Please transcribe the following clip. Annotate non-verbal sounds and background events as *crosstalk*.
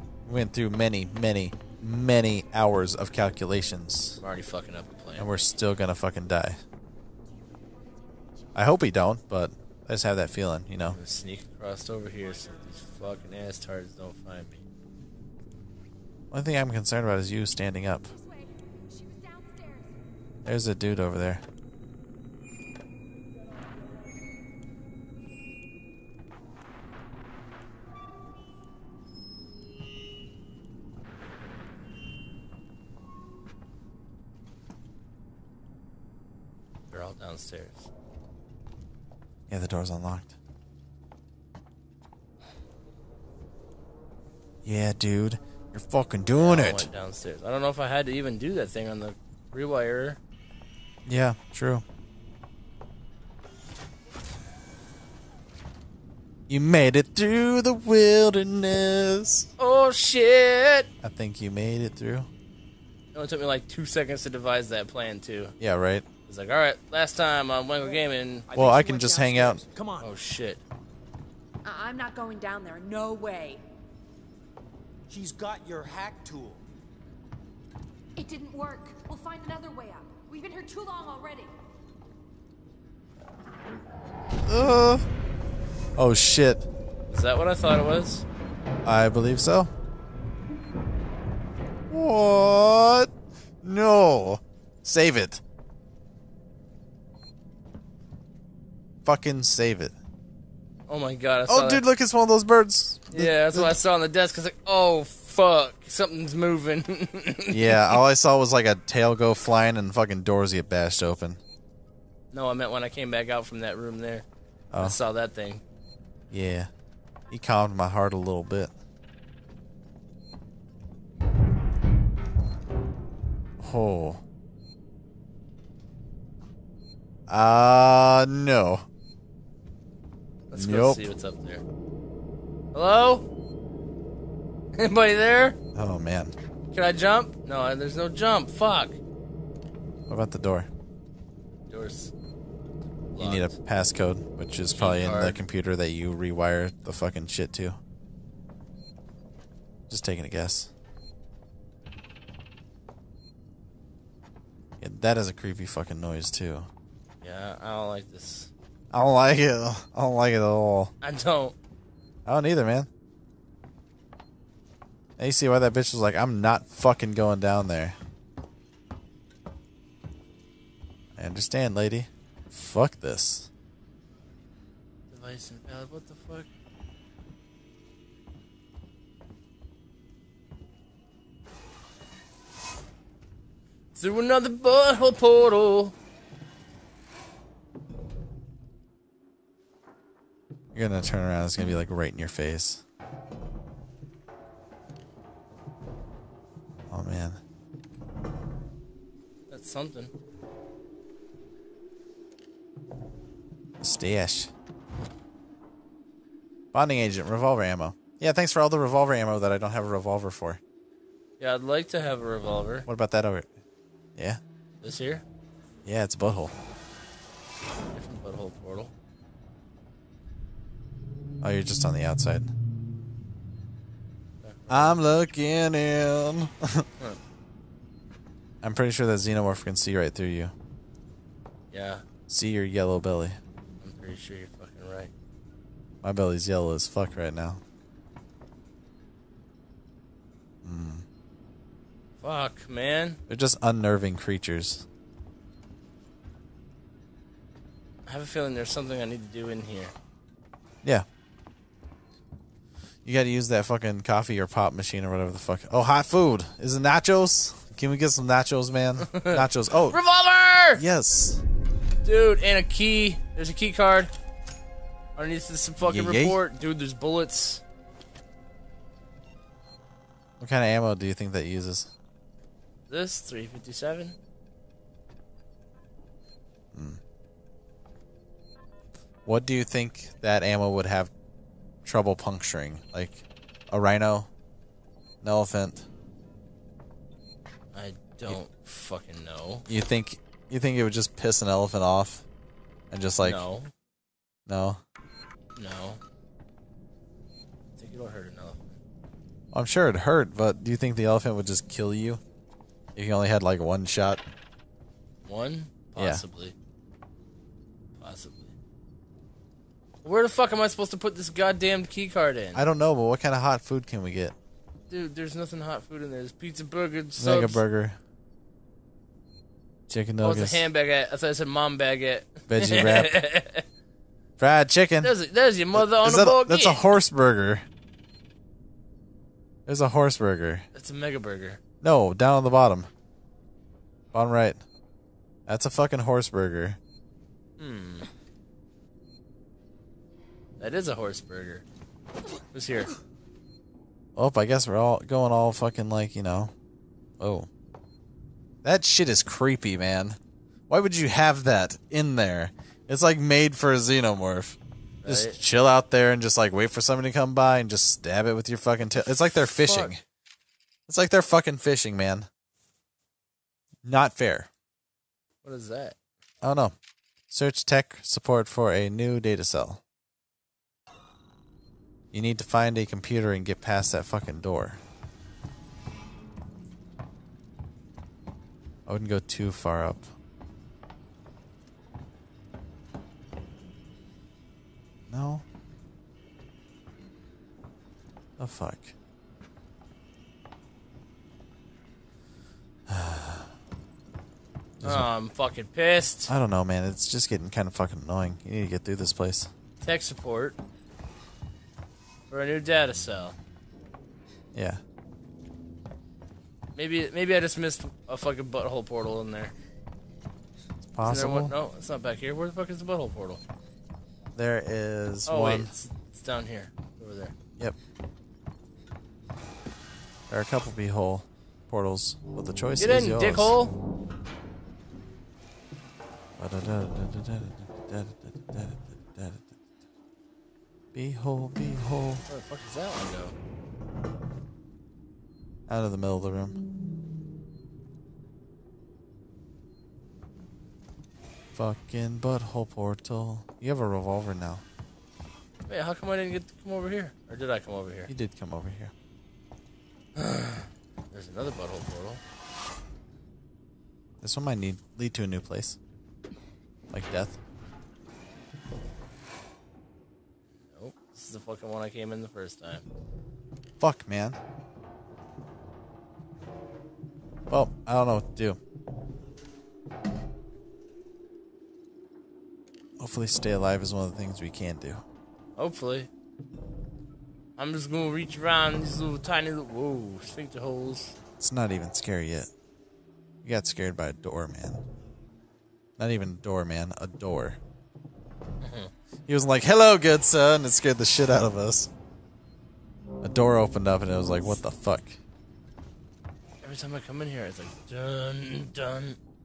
We went through many, many, many hours of calculations. I'm already fucking up the plan. And we're still gonna fucking die. I hope we don't, but I just have that feeling, you know. I'm gonna sneak across over here so these fucking ass tards don't find me. One thing I'm concerned about is you standing up. There's a dude over there. They're all downstairs. Yeah, the door's unlocked. Yeah, dude. You're fucking doing I it. went downstairs. I don't know if I had to even do that thing on the rewire. Yeah, true. You made it through the wilderness. Oh shit! I think you made it through. It only took me like two seconds to devise that plan too. Yeah, right. It's like, all right, last time on Wangle Gaming. Well, I can just hang out. Come on. Oh shit! I- I'm not going down there. No way. She's got your hack tool. It didn't work. We'll find another way out. We've been here too long already. Uh, oh shit. Is that what I thought it was? I believe so. What? No. Save it. Fucking save it. Oh my god! I saw Oh, dude, that. look, it's one of those birds. Yeah, that's what I saw on the desk. I was like, oh fuck, something's moving. *laughs* yeah, all I saw was like a tail go flying and fucking doors get bashed open. no, I meant when I came back out from that room there. I Oh. saw that thing. Yeah. He calmed my heart a little bit. Oh. Uh, no. Let's go see what's up there. Hello? Anybody there? Oh, man. Can I jump? No, there's no jump. Fuck. What about the door? Doors. You need a locked. passcode, which is probably in the card. computer that you rewire the fucking shit to. Just taking a guess. Yeah, that is a creepy fucking noise too. Yeah, I don't like this. I don't like it. I don't like it at all. I don't. I don't either, man. Now you see why that bitch was like, I'm not fucking going down there. I understand, lady. Fuck this. Device invalid. What the fuck? Through another butthole portal. You're gonna turn around, it's gonna be like right in your face. Oh man. That's something. Stash. Bonding agent, revolver ammo. Yeah, thanks for all the revolver ammo that I don't have a revolver for. Yeah, I'd like to have a revolver. What about that over? Yeah? This here? Yeah, it's a butthole. Different butthole portal. Oh, you're just on the outside. I'm looking in. *laughs* I'm pretty sure that xenomorph can see right through you. Yeah, See your yellow belly. I'm pretty sure you're fucking right. My belly's yellow as fuck right now. Hmm. Fuck, man. They're just unnerving creatures. I have a feeling there's something I need to do in here. Yeah. You gotta use that fucking coffee or pop machine or whatever the fuck. Oh, hot food. Is it nachos? Can we get some nachos, man? *laughs* nachos. Oh, Revolver! yes. Dude, and a key. There's a key card. Underneath this fucking Yay, yay. report. Dude, there's bullets. What kind of ammo do you think that uses? This, 357. Hmm. What do you think that ammo would have trouble puncturing? Like a rhino, an elephant, I don't fucking know. You think you think it would just piss an elephant off, and just like no, no? no. I think it'll hurt an elephant. I'm sure it hurt, but do you think the elephant would just kill you if you only had like one shot? One, Yeah. possibly, possibly. Where the fuck am I supposed to put this goddamn key card in? I don't know, but what kind of hot food can we get? Dude, there's nothing hot food in there. There's pizza, burger, subs. Mega burger, chicken Oh, nuggets, it's a ham baguette. I thought I said mom baguette. veggie *laughs* wrap, fried chicken. there's, there's your mother on Is the that that's a horse burger. There's a horse burger. That's a mega burger. No, down on the bottom. Bottom right. That's a fucking horse burger. Hmm. That is a horse burger. Who's here? Oh, I guess we're all going all fucking like, you know. Oh. That shit is creepy, man. Why would you have that in there? It's like made for a xenomorph. Just chill out there and just like wait for somebody to come by and just stab it with your fucking tail. It's like they're fishing. Fuck. It's like they're fucking fishing, man. Not fair. What is that? I don't know. Search tech support for a new data cell. You need to find a computer and get past that fucking door. I wouldn't go too far up. No? The fuck? Oh, *sighs* I'm fucking pissed. I don't know, man. It's just getting kind of fucking annoying. You need to get through this place. Tech support for a new data cell. Yeah. Maybe maybe I just missed a fucking butthole portal in there. It's there possible. one? No, it's not back here. Where the fuck is the butthole portal? There is Oh one. wait, it's, it's down here, over there. Yep. There are a couple beehole portals, but the choice is yours. Get is in, yours. dickhole. Beehole, beehole. Where the fuck does that one go? Out of the middle of the room. Fucking butthole portal. You have a revolver now. Wait, how come I didn't get to come over here? Or did I come over here? You did come over here. *sighs* There's another butthole portal. This one might need lead to a new place. Like death. Nope. This is the fucking one I came in the first time. Fuck, man. Well, I don't know what to do. Hopefully, stay alive is one of the things we can do. Hopefully. I'm just gonna reach around these little tiny little whoa sphincter holes. It's not even scary yet. You got scared by a door, man. Not even a door, man. A door. Mm-hmm. He was like, "Hello, good son," and it scared the shit out of us. A door opened up, and it was like, "What the fuck?" Every time I come in here, it's like dun dun.